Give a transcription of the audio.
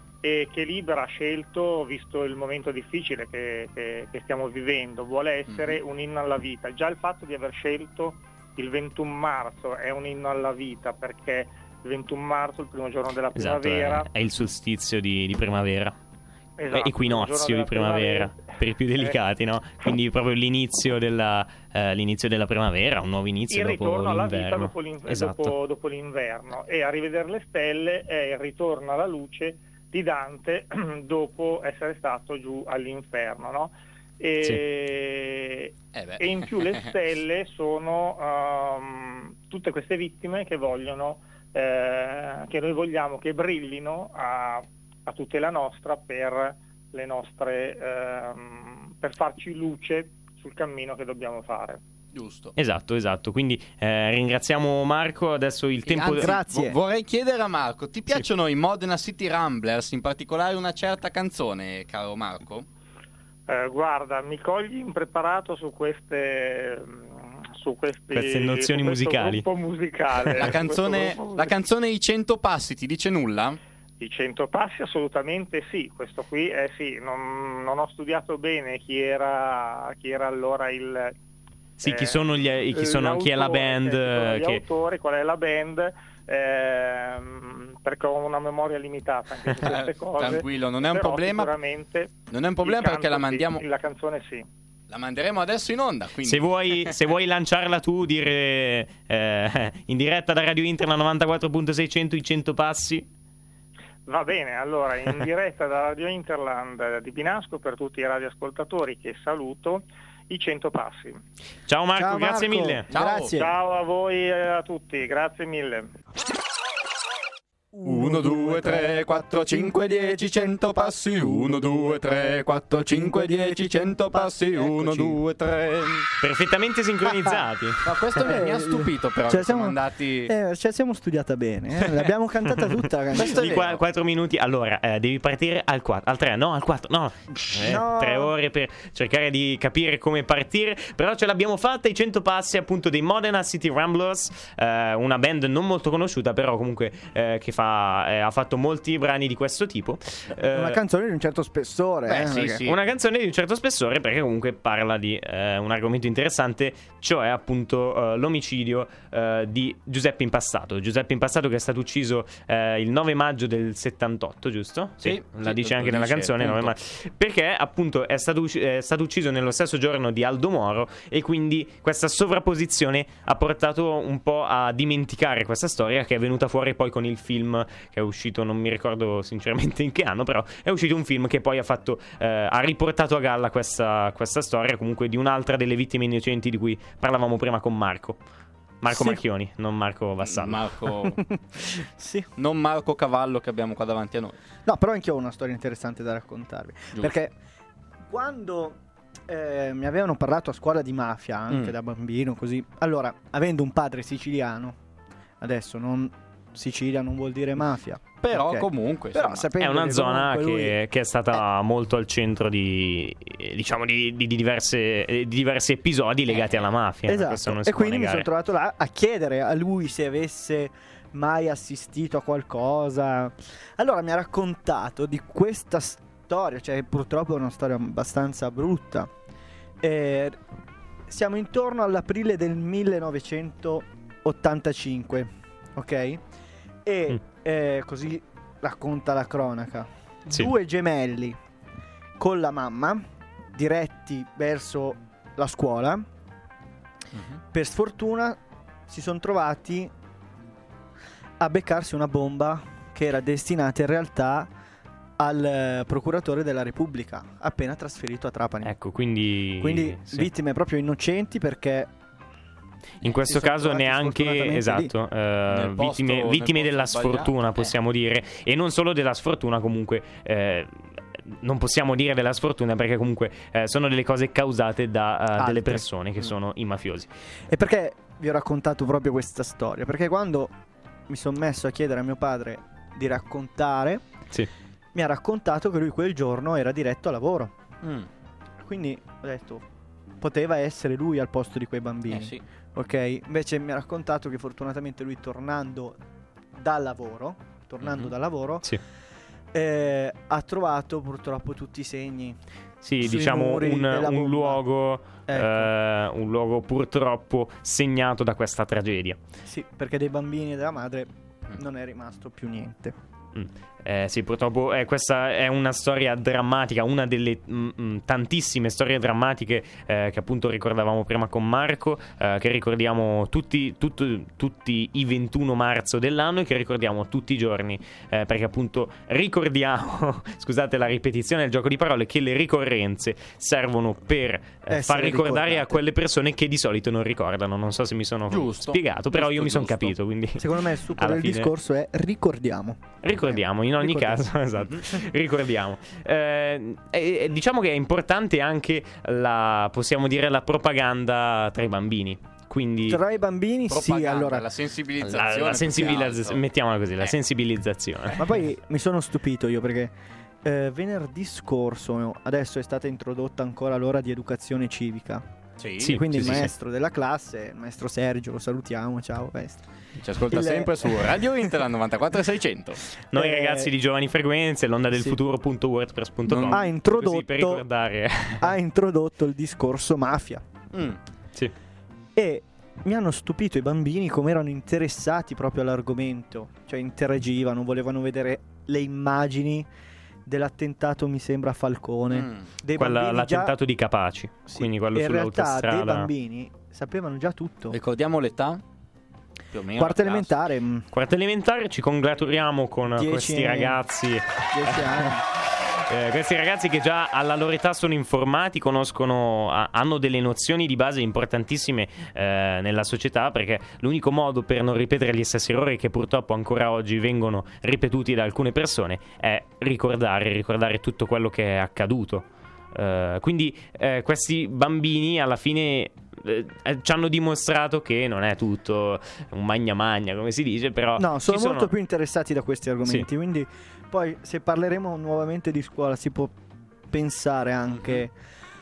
e che Libera ha scelto, visto il momento difficile che, che- che stiamo vivendo, vuole essere Mhm. un inno alla vita. Già il fatto di aver scelto il 21 marzo è un inno alla vita perché il 21 marzo, il primo giorno della Esatto, primavera, è, è il solstizio di, di primavera, Eh, Esatto, il giorno equinozio di della primavera, per i più Eh, delicati, no? Quindi proprio l'inizio della, eh, l'inizio della primavera, un nuovo inizio il dopo ritorno alla vita l'inverno. dopo, l'in- Esatto. dopo- dopo l'inverno e a rivedere le stelle è il ritorno alla luce di Dante dopo essere stato giù all'inferno. no? E, Eh beh. e in più le stelle sono ehm, tutte queste vittime che vogliono eh, che noi vogliamo che brillino a, a tutela nostra per le nostre ehm, per farci luce sul cammino che dobbiamo fare Giusto. Esatto, esatto. Quindi eh, ringraziamo Marco. Adesso il tempo. Anzi, Grazie. vo- vorrei chiedere a Marco, ti piacciono i Modena City Ramblers, in particolare una certa canzone, caro Marco? Eh, guarda mi cogli impreparato su queste mm, su questi, Queste nozioni su questo musicali. gruppo musicale La su canzone, Eh, questo gruppo la musicale. canzone I 100 passi ti dice nulla? I 100 passi assolutamente sì, questo qui eh sì, non, non ho studiato bene chi era, chi era allora il... Sì, chi eh, sono gli- chi sono- chi è la l'autore, band, eh, cioè, chi sono gli che- autori, qual è la band, ehm, perché ho una memoria limitata anche su queste cose. Eh, Tranquillo, non è un però problema. Sicuramente Non è un problema il perché la canto sì, mandiamo, la canzone sì. La manderemo adesso in onda. Quindi. Se vuoi, se vuoi lanciarla tu, dire eh, in diretta da Radio Inter la 94.600 i 100 passi. Va bene, allora in diretta da Radio Interland eh, di Binasco per tutti i radioascoltatori che saluto i 100 passi. Ciao Marco, Ciao, grazie Marco. mille. Ciao. Grazie. Ciao a voi e a tutti, grazie mille. 1, 2, 3, 4, 5, 10, 100 passi. 1, 2, 3, 4, 5, 10, 100 passi. 1, Eccoci. 2, 3. Perfettamente sincronizzati. No, questo mi, mi ha Eh, stupito però. ce che la siamo siamo andati. Eh, ce la siamo studiata bene, eh. l'abbiamo cantata tutta, ragazzi. Questo è Di vero. 4 minuti. Allora, eh, devi partire al 4, al 3, no, al 4, no. Eh, No. Tre ore per cercare di capire come partire. Però ce l'abbiamo fatta. I 100 passi, appunto, dei Modena City Ramblers. eh, una band non molto conosciuta, però comunque eh, che fa, eh, ha fatto molti brani di questo tipo. Eh, Una canzone di un certo spessore, Beh, eh, sì, perché- sì. Una canzone di un certo spessore perché comunque parla di eh, un argomento interessante, cioè appunto eh, l'omicidio eh, di Giuseppe Impastato. Giuseppe Impastato che è stato ucciso eh, il 9 maggio del 78, giusto? Sì, la sì, dice lo anche nella dice, canzone, 9 appunto. maggio. Perché appunto è stato, ucci- è stato ucciso nello stesso giorno di Aldo Moro e quindi questa sovrapposizione ha portato un po' a dimenticare questa storia che è venuta fuori poi con il film che è uscito, non mi ricordo sinceramente in che anno, però è uscito un film che poi ha fatto, eh, ha riportato a galla questa, questa storia comunque di un'altra delle vittime innocenti di cui parlavamo prima con Marco. Marco Sì. Marchioni, non Marco Vassallo. Marco, Sì. non Marco Cavallo che abbiamo qua davanti a noi. No, però anch'io ho una storia interessante da raccontarvi. Giusto. Perché quando eh, mi avevano parlato a scuola di mafia, anche Mm. da bambino, così. Allora, avendo un padre siciliano, adesso non Sicilia non vuol dire mafia. Però ok? comunque. Però insomma, sapendo È una che zona comunque lui- Eh. che, che è stata molto al centro di, eh, diciamo, di, di- di diverse- eh, di diversi episodi legati alla mafia. Questo Eh. Esatto. non si E può quindi mi sono negare. trovato là a chiedere a lui se avesse mai assistito a qualcosa. Allora mi ha raccontato di questa storia, cioè purtroppo è una storia abbastanza brutta. Eh, siamo intorno all'aprile del 1985, ok? E Mm. eh, così racconta la cronaca. Sì. Due gemelli con la mamma diretti verso la scuola Mhm. per sfortuna si sono trovati a beccarsi una bomba che era destinata in realtà al eh, procuratore della Repubblica, appena trasferito a Trapani. Ecco, quindi, Quindi sì. vittime proprio innocenti perché in si questo sono caso trovati neanche Esatto, sfortunatamente esatto, eh, Nel posto- vittime, nel vittime posto della sbagliato, sfortuna eh. possiamo dire e non solo della sfortuna comunque eh, non possiamo dire della sfortuna perché comunque eh, sono delle cose causate da eh, Altre. delle persone che Mm. sono i mafiosi. E perché vi ho raccontato proprio questa storia? Perché quando mi sono messo a chiedere a mio padre di raccontare, Sì. mi ha raccontato che lui quel giorno era diretto a lavoro. Mm. Quindi ho detto, poteva essere lui al posto di quei bambini. Eh sì. Ok, invece mi ha raccontato che fortunatamente lui tornando dal lavoro, tornando Mhm. dal lavoro, Sì. eh, ha trovato purtroppo tutti i segni. Sì, Sui diciamo muri un, della un bomba. luogo Ecco. eh, un luogo purtroppo segnato da questa tragedia. Sì, perché dei bambini e della madre Mm. non è rimasto più niente. Eh, sì, purtroppo eh, questa è una storia drammatica, una delle mm, mm, tantissime storie drammatiche eh, che appunto ricordavamo prima con Marco, eh, che ricordiamo tutti, tutto- tutti i 21 marzo dell'anno e che ricordiamo tutti i giorni, eh, perché appunto ricordiamo, scusate la ripetizione, il gioco di parole, che le ricorrenze servono per eh, far Essere ricordare a ricordate. quelle persone che di solito non ricordano. Non so se mi sono Giusto. spiegato, però Giusto, io mi sono giusto. capito, quindi Secondo me il super Alla del fine- discorso è ricordiamo. Ricordiamo, in ogni Ricordiamo. caso, esatto, Mm-hmm. ricordiamo. Eh, e- e diciamo che è importante anche la, possiamo dire, la propaganda tra i bambini. Quindi Tra i bambini sì, Propaganda, allora... la sensibilizzazione. la, più che altro. sensibilizzazione, mettiamola così, la Eh. sensibilizzazione. Ma poi mi sono stupito io perché eh, venerdì scorso, adesso è stata introdotta ancora l'ora di educazione civica. Sì, Sì, Quindi sì, il sì, maestro della classe, il maestro Sergio, lo salutiamo, ciao maestro. Ci ascolta Il- sempre su Radio Inter al 94600. Noi Eh, ragazzi di Giovani Frequenze, l'onda del sì. futuro.wordpress.com. Non- Ha Così per introdotto ricordare. eh, ha introdotto il discorso mafia Mm. sì. e mi hanno stupito i bambini come erano interessati proprio all'argomento, cioè interagivano, volevano vedere le immagini dell'attentato, mi sembra, a Falcone. Mm. Dei Quella- bambini già- l'attentato di Capaci. sì, Quindi quello in realtà dei sull'autostrada. bambini sapevano già tutto. Ricordiamo l'età? Più o meno. Quarta Ah, elementare, mh, Quarta elementare, ci congratuliamo con Dieci questi anni. ragazzi. 10 anni. Eh, questi ragazzi che già alla loro età sono informati, conoscono, ha- hanno delle nozioni di base importantissime eh, nella società perché l'unico modo per non ripetere gli stessi errori che purtroppo ancora oggi vengono ripetuti da alcune persone è ricordare, ricordare tutto quello che è accaduto. Eh, quindi eh, questi bambini alla fine eh, eh, ci hanno dimostrato che non è tutto un magna magna come si dice, però No, ci sono molto più interessati da questi argomenti. Sì. Quindi, poi se parleremo nuovamente di scuola, si può pensare anche